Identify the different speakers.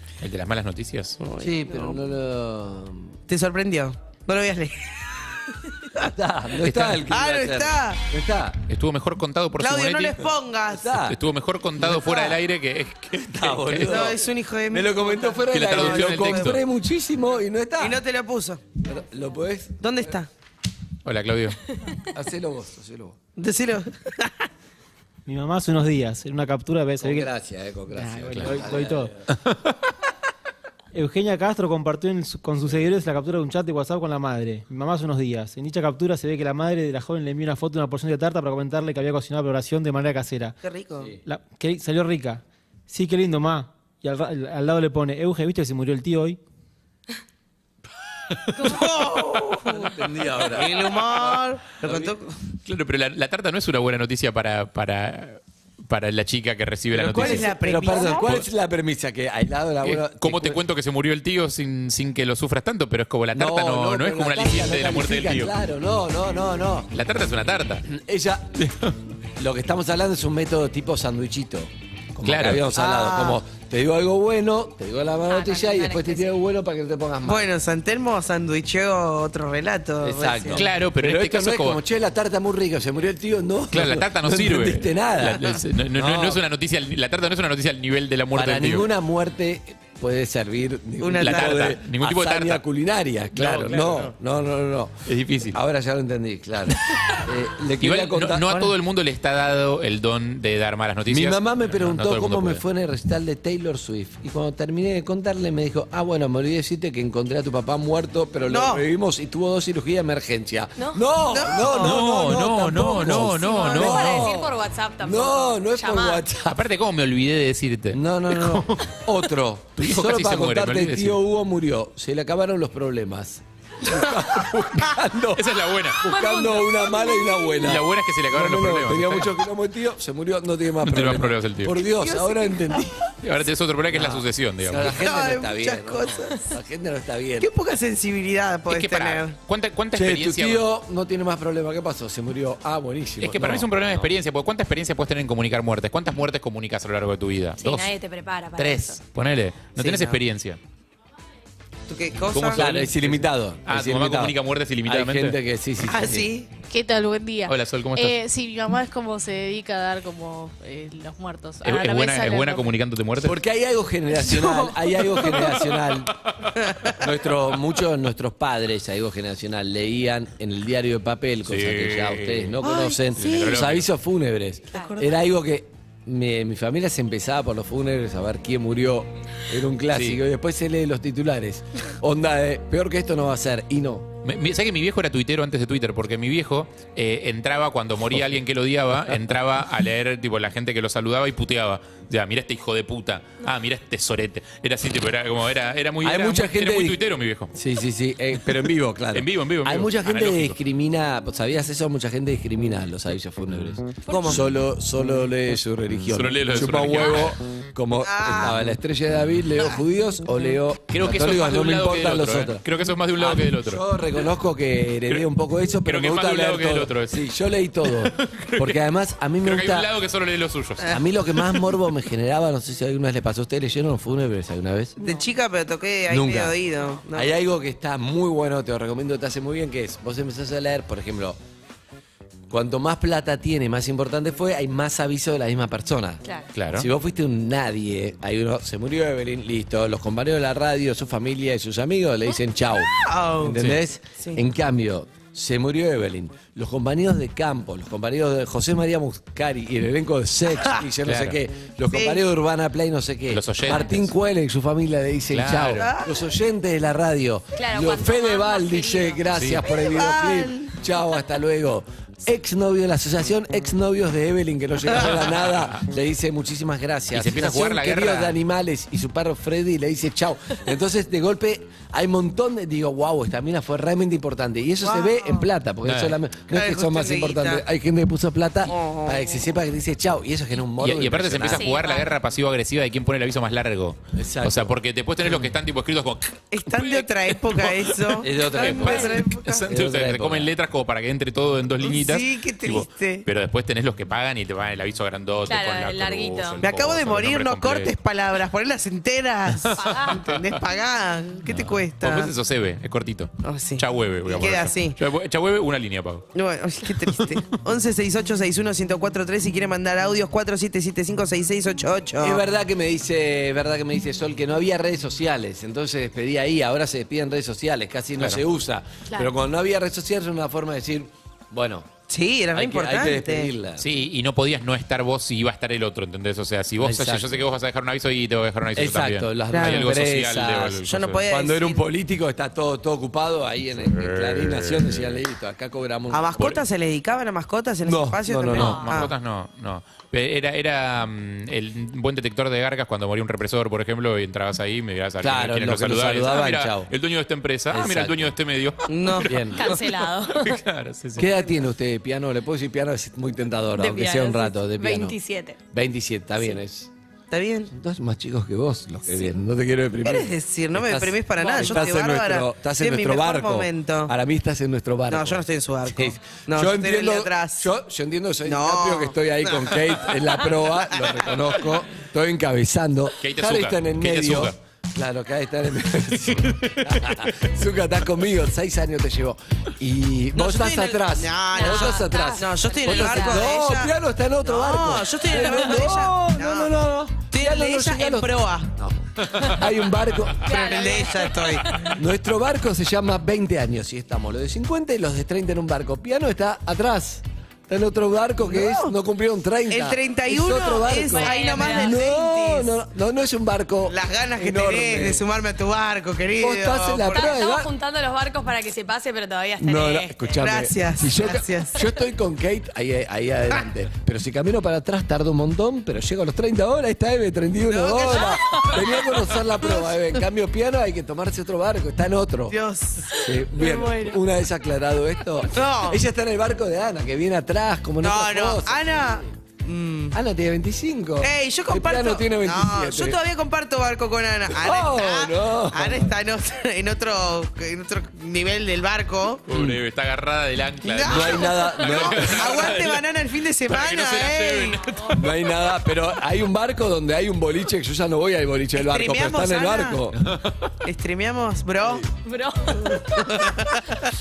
Speaker 1: El de las malas noticias.
Speaker 2: sí, pero no lo...
Speaker 3: ¿Te sorprendió? No lo voy a leer.
Speaker 2: No está, no está el que iba
Speaker 3: Ah,
Speaker 2: a
Speaker 3: no
Speaker 2: ser.
Speaker 3: está.
Speaker 2: No está.
Speaker 1: Estuvo mejor contado por
Speaker 3: Claudio, no
Speaker 1: Simonetti.
Speaker 3: les pongas.
Speaker 2: Está.
Speaker 1: Estuvo mejor contado
Speaker 2: No
Speaker 1: fuera
Speaker 2: está.
Speaker 1: del aire que, que-
Speaker 2: Está,
Speaker 1: que-
Speaker 2: boludo.
Speaker 3: No, es un hijo de
Speaker 2: Me
Speaker 3: mí.
Speaker 2: lo comentó fuera
Speaker 1: Que
Speaker 2: de
Speaker 1: la
Speaker 2: la
Speaker 1: traducción
Speaker 2: Lo
Speaker 1: del texto.
Speaker 2: compré muchísimo y no está.
Speaker 3: Y no te lo puso.
Speaker 2: Pero, ¿Lo podés?
Speaker 3: ¿Dónde está?
Speaker 1: Hola, Claudio.
Speaker 2: Hacelo vos, hacelo vos.
Speaker 3: Decilo.
Speaker 4: Mi mamá hace unos días, en una captura, ve, se
Speaker 2: Con
Speaker 4: ve que-
Speaker 2: gracia, eh, con gracia.
Speaker 4: Doy-
Speaker 2: claro.
Speaker 4: doy, doy todo. Eugenia Castro compartió en su- con sus seguidores la captura de un chat de WhatsApp con la madre. Mi mamá hace unos días. En dicha captura se ve que la madre de la joven le envió una foto de una porción de tarta para comentarle que había cocinado la oración de manera casera.
Speaker 3: Qué rico.
Speaker 4: La- que salió rica. Sí, qué lindo, ma. Y al, ra- al- al lado le pone, Euge, ¿viste que se murió el tío hoy?
Speaker 2: No entendí ahora.
Speaker 3: El humor. Lo contó.
Speaker 1: Claro, pero la, la tarta no es una buena noticia para, para, para la chica que recibe la
Speaker 2: Pero ¿cuál
Speaker 1: noticia.
Speaker 2: es la
Speaker 3: Pero,
Speaker 2: premisa?
Speaker 3: perdón,
Speaker 2: ¿cuál es la premisa? Que al lado de la
Speaker 1: Eh,
Speaker 2: abuela-
Speaker 1: ¿Cómo te
Speaker 2: cu-
Speaker 1: cuento que se murió el tío sin, sin que lo sufras tanto? Pero es como la tarta, no, no, es
Speaker 2: pero
Speaker 1: como un
Speaker 2: tarta
Speaker 1: aliciente
Speaker 2: no
Speaker 1: de la muerte del tío.
Speaker 2: califica, Claro, no, no, no, no.
Speaker 1: La tarta es una tarta.
Speaker 2: Ella, lo que estamos hablando es un método tipo sandwichito. Como
Speaker 1: Claro.
Speaker 2: que habíamos hablado.
Speaker 3: Ah.
Speaker 2: Como te digo algo bueno, te digo la mala
Speaker 5: Ah,
Speaker 2: noticia y
Speaker 5: calcular
Speaker 2: después te
Speaker 5: este
Speaker 2: tiro algo bueno para que no te pongas mal.
Speaker 3: Bueno, Santelmo sandwicheó otro relato.
Speaker 2: Exacto.
Speaker 3: recién.
Speaker 1: Claro, pero en este
Speaker 2: esto
Speaker 1: caso
Speaker 2: no
Speaker 1: es
Speaker 2: es como,
Speaker 1: como-
Speaker 2: che, la tarta muy rica, se murió el tío, no.
Speaker 1: Claro, la tarta no,
Speaker 2: no
Speaker 1: sirve.
Speaker 2: entendiste nada.
Speaker 1: La- la- no, no- no es una noticia, la tarta no es una noticia al nivel de la muerte
Speaker 2: Para
Speaker 1: del tío.
Speaker 2: ninguna muerte puede servir ningún
Speaker 3: Una
Speaker 2: tipo
Speaker 1: tarta.
Speaker 2: de
Speaker 1: Ningún tipo de
Speaker 2: hazaña
Speaker 1: tarta.
Speaker 2: culinaria, claro. No,
Speaker 1: claro,
Speaker 2: no, no, no, no.
Speaker 1: Es difícil.
Speaker 2: Ahora ya lo entendí, claro. Eh, le
Speaker 1: Igual,
Speaker 2: quería
Speaker 1: no,
Speaker 2: contar-
Speaker 1: no a
Speaker 2: Ahora,
Speaker 1: todo el mundo le está dado el don de dar malas noticias.
Speaker 2: Mi mamá me
Speaker 1: No, no, no
Speaker 2: preguntó
Speaker 1: todo el mundo
Speaker 2: cómo me
Speaker 1: puede.
Speaker 2: fue en el recital de Taylor Swift. Y cuando terminé de contarle, me dijo: Ah, bueno, me olvidé decirte que encontré a tu papá muerto, pero lo
Speaker 3: No.
Speaker 2: revivimos y tuvo dos cirugías de emergencia. No, no,
Speaker 5: No.
Speaker 2: no, no,
Speaker 1: No, no,
Speaker 2: tampoco.
Speaker 1: no, no, no,
Speaker 5: No es para
Speaker 1: no.
Speaker 5: decir por WhatsApp tampoco.
Speaker 2: No, no es por
Speaker 5: Llamá.
Speaker 2: WhatsApp.
Speaker 1: Aparte, ¿cómo me olvidé de decirte?
Speaker 2: No, no, no. no. Otro.
Speaker 1: Tu hijo
Speaker 2: Solo
Speaker 1: casi
Speaker 2: para
Speaker 1: se muere,
Speaker 2: contarte,
Speaker 1: me olvidé
Speaker 2: el tío
Speaker 1: decir.
Speaker 2: Hugo murió. Se le acabaron los problemas. buscando
Speaker 1: Esa es la buena.
Speaker 3: Ah,
Speaker 2: buscando una mala y una buena.
Speaker 1: Y la buena es que se le acabaron los problemas.
Speaker 2: Tenía mucho quilombo el tío, se murió, no tiene más
Speaker 1: No tiene
Speaker 2: problemas.
Speaker 1: más problemas el tío.
Speaker 2: Por Dios, ahora entendí.
Speaker 1: Y ahora tenés otro problema que
Speaker 2: Ah.
Speaker 1: es la sucesión,
Speaker 2: No,
Speaker 1: digamos.
Speaker 2: la gente no
Speaker 3: Ay,
Speaker 2: está
Speaker 3: muchas
Speaker 2: bien. ¿no?
Speaker 3: cosas.
Speaker 2: La gente no está bien.
Speaker 3: Qué poca sensibilidad podés
Speaker 1: Es que para,
Speaker 3: tener.
Speaker 1: ¿cuánta, cuánta
Speaker 2: Che, tu
Speaker 1: experiencia?
Speaker 2: tío no tiene más problemas. ¿Qué pasó? Se murió. Ah, buenísimo.
Speaker 1: Es que para
Speaker 2: No,
Speaker 1: mí es un problema de
Speaker 2: no.
Speaker 1: experiencia, porque ¿cuánta experiencia puedes tener en comunicar muertes? ¿Cuántas muertes comunicas a lo largo de tu vida?
Speaker 5: Sí,
Speaker 1: Dos,
Speaker 5: nadie te prepara para
Speaker 1: tres,
Speaker 5: eso.
Speaker 1: ponele.
Speaker 3: Sí,
Speaker 1: No tenés
Speaker 3: no.
Speaker 1: experiencia.
Speaker 3: ¿Tú qué cosa?
Speaker 1: ¿Cómo
Speaker 2: Claro, es ilimitado.
Speaker 1: Ah,
Speaker 2: es
Speaker 1: tu mamá
Speaker 2: ilimitado.
Speaker 1: comunica muertes ilimitadamente.
Speaker 2: Hay gente que sí, sí.
Speaker 3: Ah,
Speaker 2: sí.
Speaker 3: sí.
Speaker 6: ¿Qué tal? Buen día.
Speaker 1: Hola, Sol, ¿cómo estás?
Speaker 6: Eh, sí, mi mamá es como se dedica a dar como eh, los muertos.
Speaker 1: ¿Es,
Speaker 6: A
Speaker 1: es
Speaker 6: la
Speaker 1: buena,
Speaker 6: mesa,
Speaker 1: es
Speaker 6: la
Speaker 1: buena
Speaker 6: ropa.
Speaker 1: comunicándote muertes?
Speaker 2: Porque hay algo generacional, hay algo generacional. Nuestro, muchos de nuestros padres, hay algo generacional, leían en el diario de papel, cosa
Speaker 1: Sí.
Speaker 2: que ya ustedes no conocen,
Speaker 1: sí.
Speaker 2: los avisos fúnebres. Era algo que mi, mi familia se empezaba por los fúnebres a ver quién murió. Era un clásico.
Speaker 1: Sí.
Speaker 2: Y después se lee los titulares. Onda de, peor que esto no va a ser. Y no.
Speaker 1: Me- me- ¿Sabés que mi viejo era tuitero antes de Twitter? Porque mi viejo eh, entraba cuando moría alguien que lo odiaba, entraba a leer tipo la gente que lo saludaba y puteaba. Ya, mira este hijo de puta. Ah, mira este sorete. Era así, tipo, era como, era, era muy,
Speaker 2: Hay
Speaker 1: era
Speaker 2: mucha
Speaker 1: muy-
Speaker 2: gente
Speaker 1: era muy
Speaker 2: de-
Speaker 1: tuitero mi viejo.
Speaker 2: Sí, sí, sí. eh, pero en vivo, claro.
Speaker 1: En vivo, en vivo, Ah, en
Speaker 2: Hay
Speaker 1: vivo.
Speaker 2: mucha gente que
Speaker 1: Analógico.
Speaker 2: discrimina, ¿sabías eso? Mucha gente discrimina los avisos fúnebres. Solo, solo lee su religión.
Speaker 1: Solo lee lo de su
Speaker 2: Chupa
Speaker 1: religión.
Speaker 2: huevo, como estaba la estrella de David, leo judíos o leo
Speaker 1: Creo que eso es
Speaker 2: católicos,
Speaker 1: más de
Speaker 2: no
Speaker 1: un
Speaker 2: me
Speaker 1: lado que
Speaker 2: importan
Speaker 1: del
Speaker 2: los
Speaker 1: otro.
Speaker 2: otros.
Speaker 1: ¿eh? Creo que eso es más de un lado que del otro.
Speaker 2: Yo reconozco que heredé un poco eso, pero
Speaker 1: creo
Speaker 2: me
Speaker 1: que es más
Speaker 2: gusta
Speaker 1: de un
Speaker 2: leer
Speaker 1: lado que del
Speaker 2: todo.
Speaker 1: otro, es.
Speaker 2: Sí, yo leí todo. Porque además a mí me
Speaker 1: Creo que hay un
Speaker 2: gusta...
Speaker 1: lado que solo lee los suyos.
Speaker 2: A mí lo que más morbo me generaba, no sé si alguna vez le pasó a ustedes, ¿leyeron los fúnebres alguna vez?
Speaker 3: De chica, pero toqué ahí
Speaker 2: Nunca.
Speaker 3: medio oído. No.
Speaker 2: Hay algo que está muy bueno, te lo recomiendo, te hace muy bien, que es, vos empezás a leer, por ejemplo, Cuanto más plata tiene, más importante fue, hay más aviso de la misma persona.
Speaker 6: Claro.
Speaker 1: Claro.
Speaker 2: Si vos fuiste un nadie, hay uno, se murió Evelyn, listo. Los compañeros de la radio, su familia y sus amigos le dicen chau. ¿Entendés?
Speaker 3: Sí. Sí.
Speaker 2: En cambio, se murió Evelyn. Los compañeros de campo, los compañeros de José María Muscari y el elenco de Sex y yo no sé
Speaker 1: Claro.
Speaker 2: qué. Los
Speaker 3: Sí.
Speaker 2: compañeros de Urbana Play, no sé qué.
Speaker 1: Los oyentes.
Speaker 2: Martín Cuele y su familia le dicen
Speaker 1: Claro.
Speaker 2: chau. Los oyentes de la radio.
Speaker 6: Claro,
Speaker 2: Los
Speaker 6: cuanto
Speaker 2: Fedeval dice gracias por el videoclip. Chau, hasta luego. Exnovio de la asociación, exnovios de Evelyn, que no llegaron a nada, le dice muchísimas gracias.
Speaker 1: Y se empieza a jugar la
Speaker 2: Asociación
Speaker 1: guerra.
Speaker 2: Queridos de animales y su perro Freddy le dice chau. Entonces, de golpe, hay un montón de. Digo, wow, esta mina fue realmente importante. Y eso se ve en plata, porque
Speaker 1: Eh.
Speaker 2: solamente, no es
Speaker 3: Claro,
Speaker 2: que son más
Speaker 3: cuestión de
Speaker 2: importantes.
Speaker 3: guita.
Speaker 2: Hay gente que puso plata para que se sepa que dice chau. Y eso genera un
Speaker 1: Y,
Speaker 2: morbo.
Speaker 1: y aparte se empieza a
Speaker 6: Sí,
Speaker 1: jugar la
Speaker 6: va.
Speaker 1: guerra pasivo-agresiva de quién pone el aviso más largo.
Speaker 2: Exacto.
Speaker 1: O sea, porque después tenés los que están tipo escritos como...
Speaker 3: Es tan de otra época eso.
Speaker 2: Es de otra
Speaker 3: Tan
Speaker 2: época.
Speaker 3: época.
Speaker 1: Son-
Speaker 2: Es de
Speaker 1: o sea,
Speaker 2: otra
Speaker 1: te
Speaker 2: época.
Speaker 1: comen letras como para que entre todo en dos liñitas.
Speaker 3: Sí, qué
Speaker 1: Tipo,
Speaker 3: triste.
Speaker 1: pero después tenés los que pagan y te van el aviso grandote.
Speaker 6: Claro,
Speaker 1: con la
Speaker 6: el
Speaker 1: cruz,
Speaker 6: larguito.
Speaker 1: el
Speaker 3: Me acabo de
Speaker 1: coso, el
Speaker 3: morir,
Speaker 1: nombre
Speaker 3: no
Speaker 1: completo.
Speaker 3: cortes palabras, ponelas enteras.
Speaker 6: Pagá.
Speaker 3: ¿Entendés? Pagá. ¿Qué te cuesta?
Speaker 1: Después eso se ve, es cortito.
Speaker 3: Ah, sí.
Speaker 1: Chahueve, voy a
Speaker 3: Y
Speaker 1: poner
Speaker 3: queda
Speaker 1: yo.
Speaker 3: así.
Speaker 1: Yo- Chahueve, una línea, pago.
Speaker 3: Bueno, ay, qué triste. 1168611043 si quiere mandar audios 47756688.
Speaker 2: Es verdad que me dice, es verdad que me dice Sol que no había redes sociales, entonces se despedía ahí, ahora se despiden redes sociales, casi no
Speaker 1: Claro.
Speaker 2: se usa.
Speaker 6: Claro.
Speaker 2: Pero cuando no había redes sociales era una forma de decir, bueno,
Speaker 3: Sí, era re
Speaker 2: hay que, hay que
Speaker 3: importante.
Speaker 2: despedirla.
Speaker 1: Sí, y no podías no estar vos si iba a estar el otro, ¿entendés? O sea, si vos,
Speaker 2: Exacto.
Speaker 1: yo sé que vos vas a dejar un aviso y te voy a dejar un aviso yo
Speaker 2: Exacto,
Speaker 1: también.
Speaker 2: las
Speaker 1: Hay algo
Speaker 2: empresas.
Speaker 1: social. de-
Speaker 3: Yo no
Speaker 1: de-
Speaker 3: podía-
Speaker 2: Cuando era un
Speaker 3: decir-
Speaker 2: político está todo, todo ocupado ahí en, el en Clarín Nación, decía Leito, acá cobramos.
Speaker 3: ¿A mascotas se le dedicaban a mascotas en
Speaker 2: No,
Speaker 3: ese espacio
Speaker 2: no, no,
Speaker 3: también?
Speaker 1: No,
Speaker 3: Ah.
Speaker 1: mascotas no, no. Era, era mm, el buen detector de gargas cuando moría un represor, por ejemplo, y entrabas ahí, mirabas a
Speaker 2: Claro,
Speaker 1: quiénes
Speaker 2: los que lo
Speaker 1: saludaban, y decías,
Speaker 2: saludaban,
Speaker 1: mira,
Speaker 2: chao.
Speaker 1: el dueño de esta empresa, ah, mira, el
Speaker 2: Exacto.
Speaker 1: dueño de este medio.
Speaker 3: No.
Speaker 2: Bien.
Speaker 6: Cancelado.
Speaker 1: claro, sí, sí.
Speaker 2: ¿Qué edad tiene usted, piano? Le puedo decir piano, es muy tentador,
Speaker 6: De
Speaker 2: aunque sea un
Speaker 6: piano,
Speaker 2: rato, de piano.
Speaker 6: 27.
Speaker 2: 27, está bien, es.
Speaker 3: ¿Está bien?
Speaker 2: Dos más chicos que vos, los que vienen, no te quiero deprimir.
Speaker 3: Quieres decir, no me
Speaker 2: Estás-
Speaker 3: deprimís para nada, yo
Speaker 2: Estás
Speaker 3: estoy
Speaker 2: en
Speaker 3: bárbara.
Speaker 2: nuestro, estás
Speaker 3: Estoy
Speaker 2: en
Speaker 3: en mi
Speaker 2: nuestro
Speaker 3: mejor
Speaker 2: barco.
Speaker 3: momento.
Speaker 2: Para mí estás en nuestro barco.
Speaker 3: No, yo no estoy en su barco.
Speaker 2: Sí.
Speaker 3: No, yo
Speaker 2: yo,
Speaker 3: estoy en el de
Speaker 2: entiendo,
Speaker 3: atrás.
Speaker 2: Yo, yo entiendo, soy
Speaker 3: No.
Speaker 2: DiCaprio, que estoy ahí con Kate en la proa, lo reconozco, estoy encabezando.
Speaker 1: Kate es
Speaker 2: Harry
Speaker 1: Zucca,
Speaker 2: está en el
Speaker 1: Kate es
Speaker 2: medio.
Speaker 1: Zucca.
Speaker 2: Claro, acá está en el medio. Zucca, estás conmigo, seis años te llevó. Y
Speaker 3: No,
Speaker 2: vos
Speaker 3: yo
Speaker 2: estás
Speaker 3: estoy en el-
Speaker 2: atrás.
Speaker 3: No,
Speaker 2: vos
Speaker 3: no,
Speaker 2: estás
Speaker 3: no,
Speaker 2: atrás.
Speaker 3: Ah, no, yo estoy en
Speaker 2: Vos
Speaker 3: el
Speaker 2: estás-
Speaker 3: barco de
Speaker 2: No,
Speaker 3: ella.
Speaker 2: Piano está en otro
Speaker 3: No,
Speaker 2: barco.
Speaker 3: yo estoy en el barco de ella.
Speaker 2: No, no, no. no.
Speaker 3: Estoy en
Speaker 2: Piano
Speaker 3: el de
Speaker 2: no
Speaker 3: ella
Speaker 2: llega
Speaker 3: en
Speaker 2: a los-
Speaker 3: proa.
Speaker 2: No. Hay un barco.
Speaker 3: Pero en el de ella estoy.
Speaker 2: Nuestro barco se llama 20 años y estamos los de 50 y los de 30 en un barco. Piano está atrás. Está en otro barco que es. No cumplieron 30.
Speaker 3: El 31
Speaker 2: es, otro barco.
Speaker 3: es ahí nomás del
Speaker 2: no,
Speaker 3: 20s.
Speaker 2: no, no, no es un barco.
Speaker 3: Las ganas que
Speaker 2: enorme.
Speaker 3: tenés de sumarme a tu barco, querido.
Speaker 2: Vos estás en la
Speaker 3: Por-
Speaker 2: proa de
Speaker 5: Estamos
Speaker 2: bar-
Speaker 5: juntando los barcos para que se pase, pero todavía está
Speaker 2: No,
Speaker 5: en
Speaker 2: no,
Speaker 5: este.
Speaker 2: escuchame.
Speaker 3: Gracias,
Speaker 2: Si yo,
Speaker 3: gracias. Ah.
Speaker 2: yo estoy con Kate ahí, ahí adelante. Pero si camino para atrás tardo un montón, pero llego a los 30 horas, está Eve, 31
Speaker 3: No, que
Speaker 2: horas. Tenía que conocer la prueba, Eve. En cambio, piano hay que tomarse otro barco, está en otro.
Speaker 3: Dios.
Speaker 2: Sí, bien, una vez aclarado esto.
Speaker 3: No.
Speaker 2: Ella está en el barco de Ana, que viene atrás, como en
Speaker 3: No,
Speaker 2: otras
Speaker 3: no,
Speaker 2: cosas.
Speaker 3: Ana. mm.
Speaker 2: Ana tiene 25.
Speaker 3: Ey, yo
Speaker 2: El
Speaker 3: comparto.
Speaker 2: plano tiene 27.
Speaker 3: No, yo todavía comparto barco con Ana. Ana
Speaker 2: Oh,
Speaker 3: está,
Speaker 2: no.
Speaker 3: Ana está en otro, en otro, en otro nivel del barco.
Speaker 1: Pobre, está agarrada del ancla.
Speaker 3: No.
Speaker 2: No hay nada, no,
Speaker 3: Aguante banana el fin de
Speaker 1: Para que no
Speaker 3: semana,
Speaker 1: se la
Speaker 3: eh.
Speaker 1: lleven.
Speaker 2: no hay nada, pero hay un barco donde hay un boliche, que yo ya no voy al boliche del barco, pero está en el barco.
Speaker 3: ¿Streameamos, eh. Streameamos, bro.
Speaker 6: Bro.